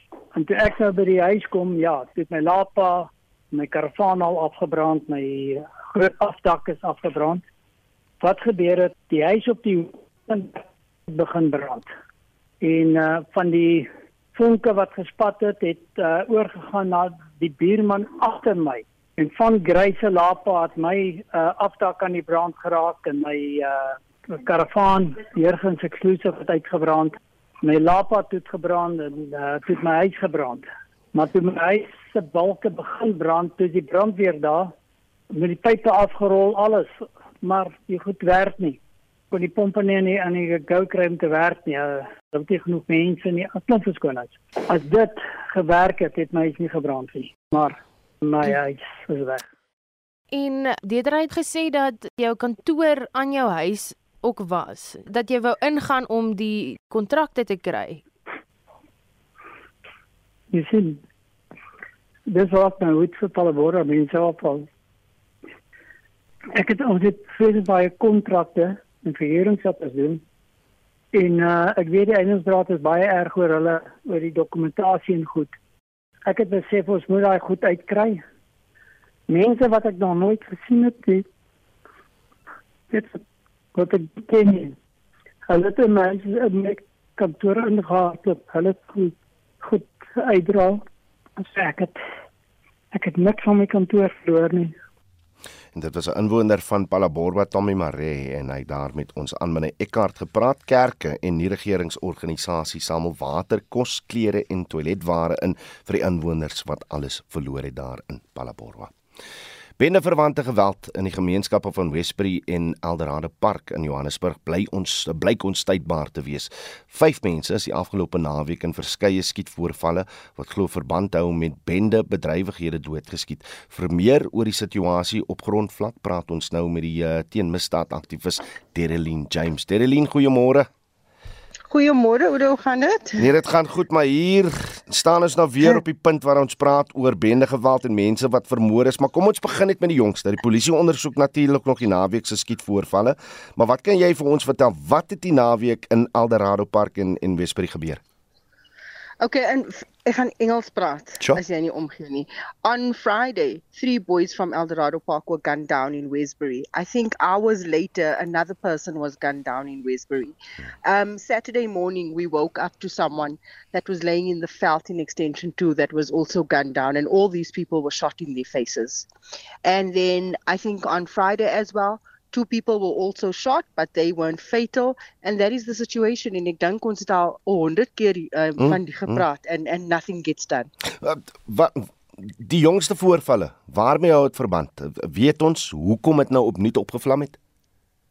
En toe ek nou by die huis kom, ja, het my lapa, my karavaan al afgebrand, my groot afdak is afgebrand. Wat gebeur het? Die huis op die begin brand. En uh van die vonke wat gespat het, het uh, oorgegaan na die buurman agter my. En van Greyse Lapa het my uh, afdak aan die brand geraak en my uh, karavaan hiergens eksklusief het uitgebrand. My Lapa het gebrand en uh, het my huis gebrand. Maar toe my huis se balke begin brand, toe die brandweer daar met die pype afgerol alles, maar die goed werk nie kon die pompe nie aan die, aan die gou kry om te werk nie. Daar het genoeg mense nie. Klop verskoning. As dit gewerk het, het my huis nie gebrand nie. Maar my huis is weg. En Dedra het gesê dat jou kantoor aan jou huis ook was. Dat jy wou ingaan om die kontrakte te kry. Jy sien dis wat my hoed vir Palabora mense opval. Ek het ook dit vir baie kontrakte en ons doen. En uh, ek weet die eienaarsraad is baie erg oor hulle oor die dokumentasie en goed. Ek het besef ons moet daai goed uitkry. Mense wat ek nog nooit gesien het, dit dit wat ek ken nie. Hulle het my in my kantoor ingehaal, hulle goed, goed uitdra. Ek het ek het niks van my kantoor verloor nie. En dit was 'n inwoner van Palaborwa Tommy Mare en hy daar met ons aan meneer Eckart gepraat kerke en nie regeringsorganisasies samel water, kos, klere en toiletware in vir die inwoners wat alles verloor het daar in Palaborwa. Binne verwante geweld in die gemeenskappe van Westbury en Eldorado Park in Johannesburg bly ons blyk ons tydbaar te wees. Vyf mense is die afgelope naweek in verskeie skietvoorvalle wat glo verband hou met bende bedrywighede doodgeskiet. Vir meer oor die situasie op grondvlak praat ons nou met die uh, teenmisdaad aktivis Dereline James. Dereline, goeiemôre. Goeiemôre, hoe gaan dit? Nee, dit gaan goed, maar hier staan ons nou weer op die punt waar ons praat oor bende geweld en mense wat vermoor is, maar kom ons begin net met die jongste. Die polisie ondersoek natuurlik nog die naweek se skietvoorvalle, maar wat kan jy vir ons vertel? Wat het die naweek in Eldorado Park en en Wesbury gebeur? Okay, en ek gaan Engels praat sure. as jy nie omgee nie. On Friday, three boys from Eldorado Park were gunned down in Westbury. I think hours later another person was gunned down in Westbury. Um Saturday morning we woke up to someone that was laying in the veld in extension 2 that was also gunned down and all these people were shot in their faces. And then I think on Friday as well two people were also shot but they weren't fatal and that is the situation en ek dink ons het al 100 keer uh, mm, van die gepraat mm. and and nothing gets done. Uh, wat die jongste voorvalle, waarmee hou dit verband? Weet ons hoekom dit nou opnuut opgevlam het?